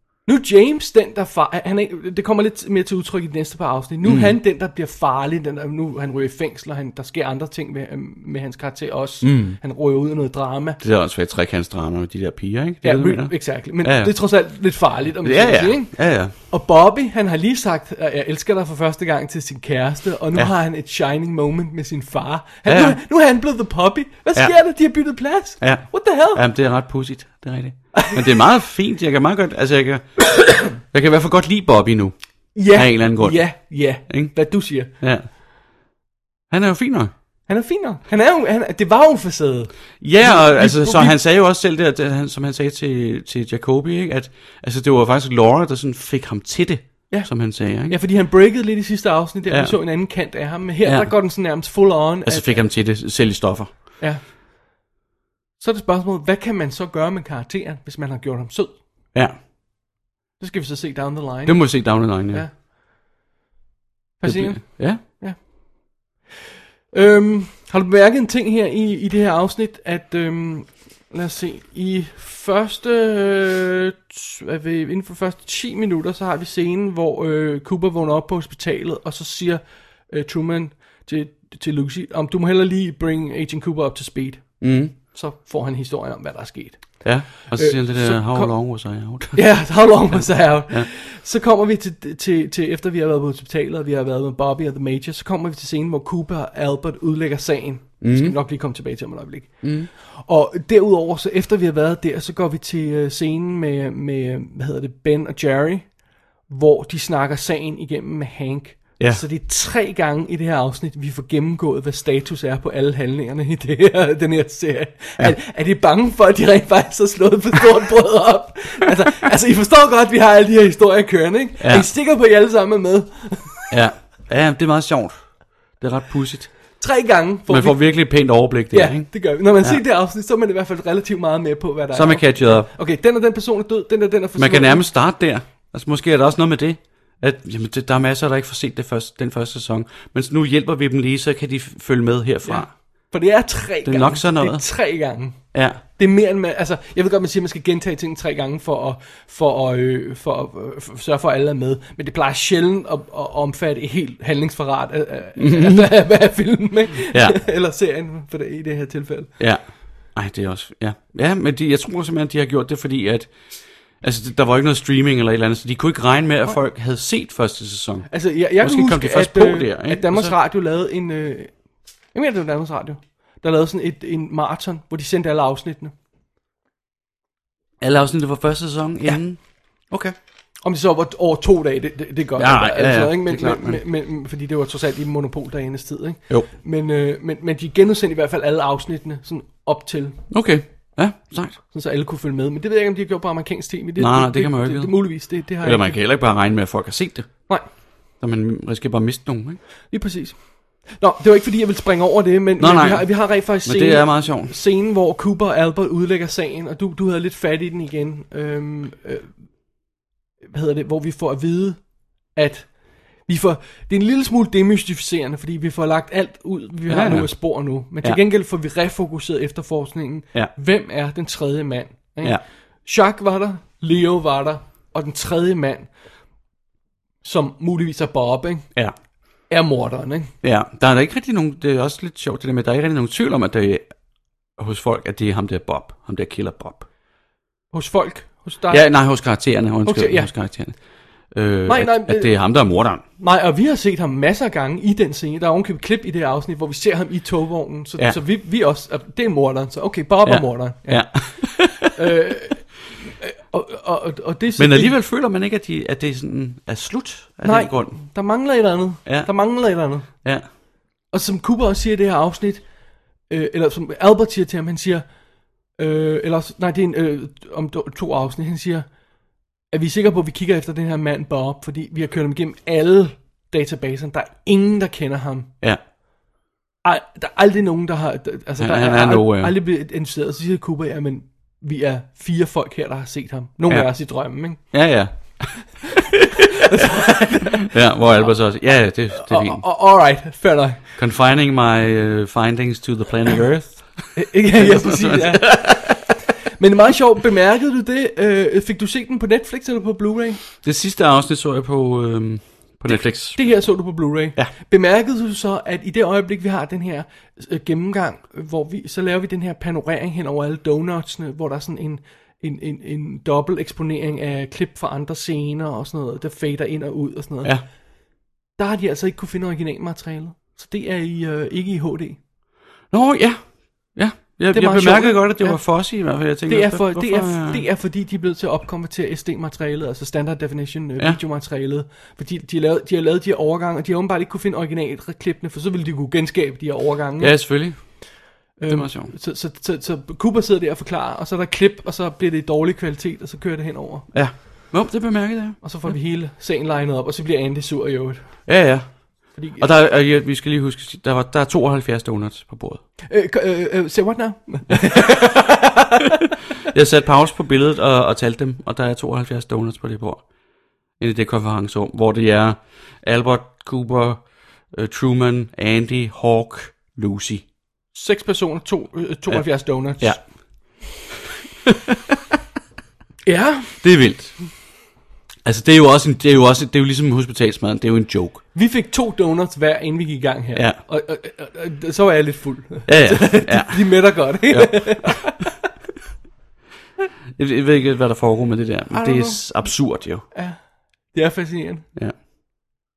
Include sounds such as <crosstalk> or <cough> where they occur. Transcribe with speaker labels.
Speaker 1: Nu er James den, der far, han er, det kommer lidt mere til udtryk i de næste par afsnit. Nu er mm. han den, der bliver farlig. Den, der, nu han ryger i fængsel, og han, der sker andre ting med, øh, med hans karakter også. Mm. Han ryger ud i noget drama.
Speaker 2: Det der også være trekantsdrama med de der piger, ikke? Det
Speaker 1: Ja,
Speaker 2: er det, du mener.
Speaker 1: re- exakt. Men ja,
Speaker 2: Ja,
Speaker 1: ja.
Speaker 2: ja.
Speaker 1: det er trods alt lidt farligt, om
Speaker 2: Ja,
Speaker 1: ja, ja.
Speaker 2: ja.
Speaker 1: Sige, ikke?
Speaker 2: Ja, ja.
Speaker 1: Og Bobby, han har lige sagt, at jeg elsker dig for første gang til sin kæreste, og nu ja.
Speaker 2: Ja.
Speaker 1: har han et shining moment med sin far. Han,
Speaker 2: Ja, ja.
Speaker 1: Nu, nu er han blevet the puppy. Hvad
Speaker 2: Ja.
Speaker 1: sker ja. der? De har byttet plads.
Speaker 2: Ja.
Speaker 1: What the hell?
Speaker 2: Jamen, det er ret pudsigt, det er rigtigt. Men det er meget fint, jeg kan meget godt, altså jeg kan, jeg kan i hvert fald godt lide Bobby nu,
Speaker 1: Ja,
Speaker 2: af en eller anden grund.
Speaker 1: ja, ja.
Speaker 2: ikke?
Speaker 1: Hvad du siger.
Speaker 2: Ja. Han er jo fin nok.
Speaker 1: Han er fin nok. Han er jo, han, det var jo en facade.
Speaker 2: Ja, og
Speaker 1: vi-
Speaker 2: altså, så
Speaker 1: vi-
Speaker 2: han sagde jo også selv det, at han, som han sagde til, til Jacobi, ikke? at altså, det var faktisk Laura, der sådan fik ham til det,
Speaker 1: Ja.
Speaker 2: som han sagde. Ikke?
Speaker 1: Ja, fordi han breakede lidt i sidste afsnit, der ja.
Speaker 2: Ja.
Speaker 1: vi så en anden kant af ham. Men her, ja.
Speaker 2: Ja.
Speaker 1: der går den sådan nærmest full on.
Speaker 2: altså fik ham til det, selv i stoffer.
Speaker 1: at, ja. Så er det spørgsmålet, hvad kan man så gøre med karakteren, hvis man har gjort ham sød?
Speaker 2: Ja,
Speaker 1: Det skal vi så se down the line.
Speaker 2: det må vi se down the line, ja.
Speaker 1: Ja.
Speaker 2: ja.
Speaker 1: Fascinerende.
Speaker 2: ja.
Speaker 1: Øhm, har du bemærket en ting her i, i det her afsnit, at øhm, lad os se, i første, øh, t- hvad ved, inden for første 10 minutter, så har vi scenen, hvor øh, Cooper vågner op på hospitalet, og så siger øh, Truman til, til Lucy, om du må hellere lige bring Agent Cooper op til speed.
Speaker 2: Mm.
Speaker 1: Så får han historien om, hvad der er sket.
Speaker 2: Ja, og så
Speaker 1: Øh,
Speaker 2: siger han det der,
Speaker 1: så
Speaker 2: how
Speaker 1: kom-
Speaker 2: long was I out?
Speaker 1: Ja, <laughs> yeah, how long was I out? Yeah. Så kommer vi til, til, til, efter vi har været på hospitalet, og vi har været med Bobby og The Major, så kommer vi til scenen, hvor Cooper og Albert udlægger sagen. Mm. Det skal vi nok lige komme tilbage til om et øjeblik. Mm. Og derudover, så efter vi har været der, så går vi til øh, scenen med, med, øh, hvad hedder det, Ben og Jerry, hvor de snakker sagen igennem med Hank.
Speaker 2: Ja.
Speaker 1: Så det er tre gange i det her afsnit, vi får gennemgået, hvad status er på alle handlingerne i det her, <laughs> den her serie. Ja. Er, er de bange for, at de rent faktisk har slået på stort brød op? altså, altså, I forstår godt, at vi har alle de her historier kørende, ikke? Ja.
Speaker 2: Ja.
Speaker 1: Er I sikker på, at I alle sammen er med?
Speaker 2: Ja, ja det er meget sjovt. Det er ret pudsigt.
Speaker 1: Tre gange får
Speaker 2: Man får
Speaker 1: vi...
Speaker 2: virkelig et pænt overblik der,
Speaker 1: Ja,
Speaker 2: ikke?
Speaker 1: det gør vi. Når man ja.
Speaker 2: Ja.
Speaker 1: ser det afsnit, så er man i hvert fald relativt meget med på, hvad der
Speaker 2: Så er man
Speaker 1: er.
Speaker 2: catchet op.
Speaker 1: Okay, den og den person er død, den og den er
Speaker 2: Man kan
Speaker 1: forsvundet.
Speaker 2: nærmest starte der. Altså, måske er der også noget med det. At, jamen, det, der er masser, der ikke får set det første, den første sæson. Men så nu hjælper vi dem lige, så kan de f- følge med herfra.
Speaker 1: For det er tre gange.
Speaker 2: er nok sådan
Speaker 1: Det er
Speaker 2: noget.
Speaker 1: tre gange.
Speaker 2: Ja,
Speaker 1: Det er mere end man, altså, jeg ved godt, man siger, at man skal gentage ting tre gange for at, for at, øh, for at, øh, for at sørge for, at alle er med. Men det plejer sjældent at, at omfatte et helt handlingsforrat af, af, af, af, af filmen, ikke?
Speaker 2: Mhm. Ja.
Speaker 1: <laughs> eller serien for det, i det her tilfælde.
Speaker 2: ja. Ej, det er også... Ja, ja men de, jeg tror simpelthen, de har gjort det, fordi at... Altså, der var ikke noget streaming eller et eller andet, så de kunne ikke regne med, at folk havde set første sæson.
Speaker 1: Altså, jeg, jeg
Speaker 2: Måske
Speaker 1: kan
Speaker 2: kom
Speaker 1: huske,
Speaker 2: de først
Speaker 1: at,
Speaker 2: på
Speaker 1: øh,
Speaker 2: der, ikke?
Speaker 1: at Danmarks
Speaker 2: Og så-
Speaker 1: Radio lavede en... Øh, jeg mener, det var Danmarks Radio. Der lavede sådan et, en maraton, hvor de sendte alle afsnittene.
Speaker 2: Alle afsnittet fra første sæson ja. inden. Okay.
Speaker 1: Om det så var over to dage, det, det, det gør
Speaker 2: Ja,
Speaker 1: det, Altså,
Speaker 2: nej, ja, ja,
Speaker 1: ikke? Men,
Speaker 2: det er klart,
Speaker 1: men, men, men, fordi det var trods alt i monopoldagenes tid, ikke?
Speaker 2: Jo.
Speaker 1: Men, øh, men, men de genudsendte i hvert fald alle afsnittene sådan op til,
Speaker 2: Okay. Ja, sejt.
Speaker 1: sådan så alle kunne følge med. Men det ved jeg ikke, om de har gjort på amerikansk tv. Det,
Speaker 2: Nej, nej, det kan man jo ikke
Speaker 1: Det, det,
Speaker 2: vide.
Speaker 1: muligvis, det, det har
Speaker 2: Eller
Speaker 1: jeg
Speaker 2: man kan heller ikke bare regne med, at folk har set det.
Speaker 1: Nej,
Speaker 2: Så man risikerer bare at miste nogen, ikke?
Speaker 1: lige præcis. Nå, det var ikke fordi, jeg ville springe over det, men,
Speaker 2: Nå,
Speaker 1: men
Speaker 2: nej.
Speaker 1: Vi, har, vi har rent faktisk
Speaker 2: Men det er meget sjovt.
Speaker 1: scenen, hvor Cooper og Albert udlægger sagen, og du, du havde lidt fat i den igen. Øhm, øh, hvad hedder det? Hvor vi får at vide, at vi får, det er en lille smule demystificerende, fordi vi får lagt alt ud, vi
Speaker 2: Ja,
Speaker 1: har nu
Speaker 2: ja.
Speaker 1: af spor nu. Men til
Speaker 2: Ja.
Speaker 1: gengæld får vi refokuseret efterforskningen.
Speaker 2: Ja.
Speaker 1: Hvem er den tredje mand? Ikke?
Speaker 2: Ja.
Speaker 1: Jacques var der, Leo var der, og den tredje mand, som muligvis er Bob, ikke?
Speaker 2: Ja.
Speaker 1: er morderen. Ikke?
Speaker 2: Ja, der er da ikke rigtig nogen, det er også lidt sjovt det der med, der er ikke rigtig nogen tvivl om, at det er hos folk, at det er ham der Bob, ham der killer Bob.
Speaker 1: Hos folk, hos dig.
Speaker 2: Ja, nej, hos karaktererne, undskyld,
Speaker 1: Okay,
Speaker 2: okay,
Speaker 1: ja.
Speaker 2: ja. hos karaktererne. Øh,
Speaker 1: Nej,
Speaker 2: nej, nej,
Speaker 1: nej,
Speaker 2: at, at det er ham, der er morderen.
Speaker 1: Nej, og vi har set ham masser af gange i den scene. Der er ovenkøbet klip i det her afsnit, hvor vi ser ham i togvognen. Så, ja.
Speaker 2: Ja.
Speaker 1: så vi, vi også... og Det er morderen, så okay, Bob ja. er morderen.
Speaker 2: Ja. ja.
Speaker 1: Og, og, og, og det er så-
Speaker 2: Men alligevel føler man ikke, at, de, at det er sådan er slut af
Speaker 1: Nej,
Speaker 2: den grund.
Speaker 1: der mangler et eller andet.
Speaker 2: Ja.
Speaker 1: Der mangler et eller andet.
Speaker 2: Ja.
Speaker 1: Og som Cooper også siger i det her afsnit, øh, eller som Albert siger til ham, han siger... Øh, eller, også- nej, det er en, øh, om to, to afsnit. Han siger, er vi sikre på, at vi kigger efter den her mand Bob? Fordi vi har kørt ham igennem alle databaserne. Der er ingen, der kender ham.
Speaker 2: Ja.
Speaker 1: Ej, der er aldrig nogen, der har... der- Altså, der
Speaker 2: Han- han
Speaker 1: er,
Speaker 2: er
Speaker 1: ald-
Speaker 2: nowhere.
Speaker 1: aldrig blevet identificeret. Så siger Cooper, ja, men vi er fire folk her, der har set ham. Nogle
Speaker 2: Ja.
Speaker 1: af os i drømmen, ikke?
Speaker 2: Ja, ja. <laughs> ja, hvor Albert så også, ja, ja, det, det er
Speaker 1: Og,
Speaker 2: fint.
Speaker 1: og, alright, fair nok. <laughs>
Speaker 2: Confining my uh, findings to the planet Earth.
Speaker 1: Ikke? Ja, præcis,
Speaker 2: <laughs>
Speaker 1: ja. Men det er meget sjovt. Bemærkede du det? Øh, fik du set den på Netflix eller på Blu-ray?
Speaker 2: Det sidste afsnit så jeg på, øhm, på Netflix.
Speaker 1: Det her så du på Blu-ray.
Speaker 2: Ja.
Speaker 1: Bemærkede du så, at i det øjeblik, vi har den her øh, gennemgang, øh, hvor vi, så laver vi den her panorering hen over alle donutsene, hvor der er sådan en, en, en, en dobbelt eksponering af klip fra andre scener og sådan noget, der fader ind og ud og sådan noget.
Speaker 2: Ja.
Speaker 1: Der har de altså ikke kunne finde originalmaterialet. Så det er i, øh, ikke i HD.
Speaker 2: Nå, ja. Ja, jeg,
Speaker 1: Det er
Speaker 2: jeg
Speaker 1: meget
Speaker 2: bemærkede
Speaker 1: sjovt, ikke?
Speaker 2: godt, at det
Speaker 1: Ja.
Speaker 2: var Fossi i hvert fald. Jeg tænkte,
Speaker 1: Det er,
Speaker 2: også,
Speaker 1: for, det, er,
Speaker 2: hvorfor, øh?
Speaker 1: det er fordi, de er blevet til at opkonvertere SD-materialet, altså standard definition øh,
Speaker 2: Ja.
Speaker 1: videomaterialet. Fordi de, har lavet, de har lavet de her overgange, og de har åbenbart ikke kunne finde originalklippene, for så ville de kunne genskabe de her overgange.
Speaker 2: Ja, selvfølgelig.
Speaker 1: det er
Speaker 2: meget sjovt.
Speaker 1: Øhm, Så, så, så, så Cooper sidder der og forklarer, og så er der klip, og så bliver det i dårlig kvalitet, og så kører det henover.
Speaker 2: Ja. Nå, det bemærkede jeg.
Speaker 1: Og så får vi hele sagen legnet op, og så bliver Andy sur i øvrigt.
Speaker 2: Ja, ja.
Speaker 1: Fordi,
Speaker 2: Og der, er- og ja, vi skal lige huske, der, var, der er 72 donuts på bordet.
Speaker 1: øh, øh, øh, say what now?
Speaker 2: Jeg satte pause på billedet og, og talte dem, og der er 72 donuts på det bord. Inde i det konferencerum, hvor det er Albert, Cooper, øh, Truman, Andy, Hawk, Lucy.
Speaker 1: <laughs> Seks personer, to, øh, 72 donuts.
Speaker 2: Ja.
Speaker 1: ja.
Speaker 2: Det er vildt. Altså, det er jo også, en, det er jo også, det er jo ligesom hospitalsmaden, det er jo en joke.
Speaker 1: Vi fik to donuts hver, inden vi gik i gang her.
Speaker 2: Ja.
Speaker 1: Og, og, og, og, så var jeg lidt fuld.
Speaker 2: Ja, ja, <laughs> ja.
Speaker 1: De mætter godt. <laughs>
Speaker 2: Jeg ved jeg ved ikke, hvad der foregår med det der. Men
Speaker 1: I
Speaker 2: det
Speaker 1: don't
Speaker 2: er
Speaker 1: know.
Speaker 2: s- absurd jo.
Speaker 1: det er fascinerende.
Speaker 2: Ja.